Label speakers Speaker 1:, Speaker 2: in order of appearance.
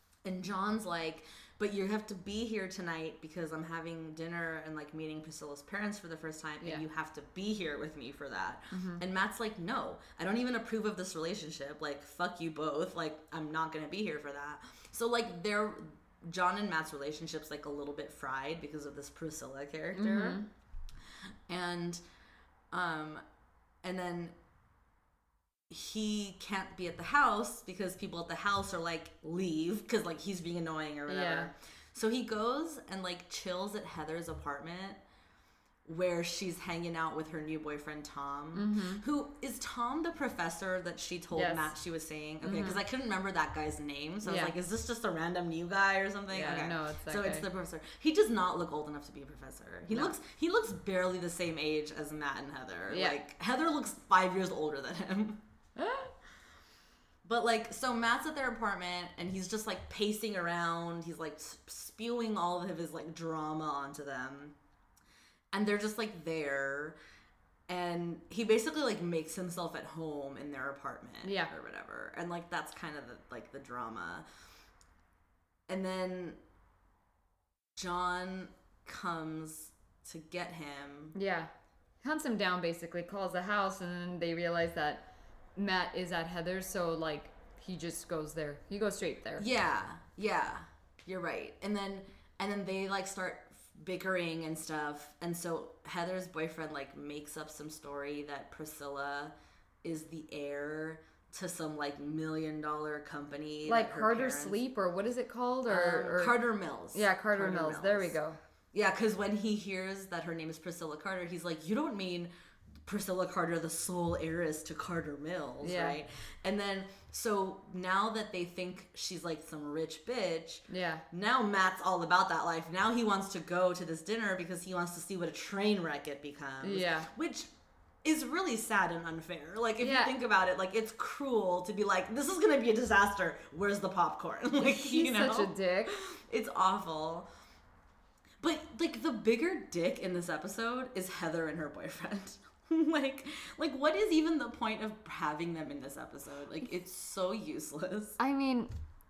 Speaker 1: And John's like, but you have to be here tonight because I'm having dinner and like meeting Priscilla's parents for the first time,
Speaker 2: Yeah.
Speaker 1: and you have to be here with me for that. Mm-hmm. And Matt's like, no, I don't even approve of this relationship. Like, fuck you both. Like, I'm not gonna be here for that. So like, they're John and Matt's relationship's like a little bit fried because of this Priscilla character, mm-hmm. and um, and then he can't be at the house because people at the house are like leave because like he's being annoying or whatever.
Speaker 2: Yeah.
Speaker 1: So he goes and like chills at Heather's apartment where she's hanging out with her new boyfriend Tom. Mm-hmm. Who is Tom the professor that she told
Speaker 2: Yes.
Speaker 1: Matt she was seeing? Okay, mm-hmm. because I couldn't remember that guy's name. So I was like, is this just a random new guy or something?
Speaker 2: Yeah,
Speaker 1: okay.
Speaker 2: no, it's
Speaker 1: so it's the professor. He does not look old enough to be a professor. He
Speaker 2: No.
Speaker 1: looks he looks barely the same age as Matt and Heather.
Speaker 2: Yeah.
Speaker 1: Like Heather looks five years older than him. But like, so Matt's at their apartment and he's just like pacing around. He's like spewing all of his like drama onto them. And they're just like there. And he basically like makes himself at home in their apartment
Speaker 2: Yeah.
Speaker 1: or whatever. And like, that's kind of the, like the drama. And then John comes to get him.
Speaker 2: Yeah. Hunts him down basically, calls the house, and then they realize that Matt is at Heather's, so like he just goes there. He goes straight there.
Speaker 1: Yeah, yeah, you're right. And then and then they like start bickering and stuff. And so Heather's boyfriend like makes up some story that Priscilla is the heir to some like million dollar company.
Speaker 2: Like
Speaker 1: her
Speaker 2: Carter
Speaker 1: parents-
Speaker 2: Sleep, or what is it called? Or,
Speaker 1: Um,
Speaker 2: or
Speaker 1: Carter Mills.
Speaker 2: Yeah, Carter, Mills. There we go.
Speaker 1: Yeah, because when he hears that her name is Priscilla Carter, he's like, "You don't mean Priscilla Carter the sole heiress to Carter Mills,
Speaker 2: Yeah.
Speaker 1: right? And then so now that they think she's like some rich bitch,
Speaker 2: Yeah.
Speaker 1: now Matt's all about that life. Now he wants to go to this dinner because he wants to see what a train wreck it becomes.
Speaker 2: Yeah.
Speaker 1: Which is really sad and unfair. Like if
Speaker 2: Yeah.
Speaker 1: you think about it, like it's cruel to be like, this is gonna be a disaster. Where's the popcorn? like
Speaker 2: He's
Speaker 1: you know,
Speaker 2: such a dick.
Speaker 1: it's awful. But like the bigger dick in this episode is Heather and her boyfriend. like like what is even the point of having them in this episode? Like it's so useless.
Speaker 2: I mean,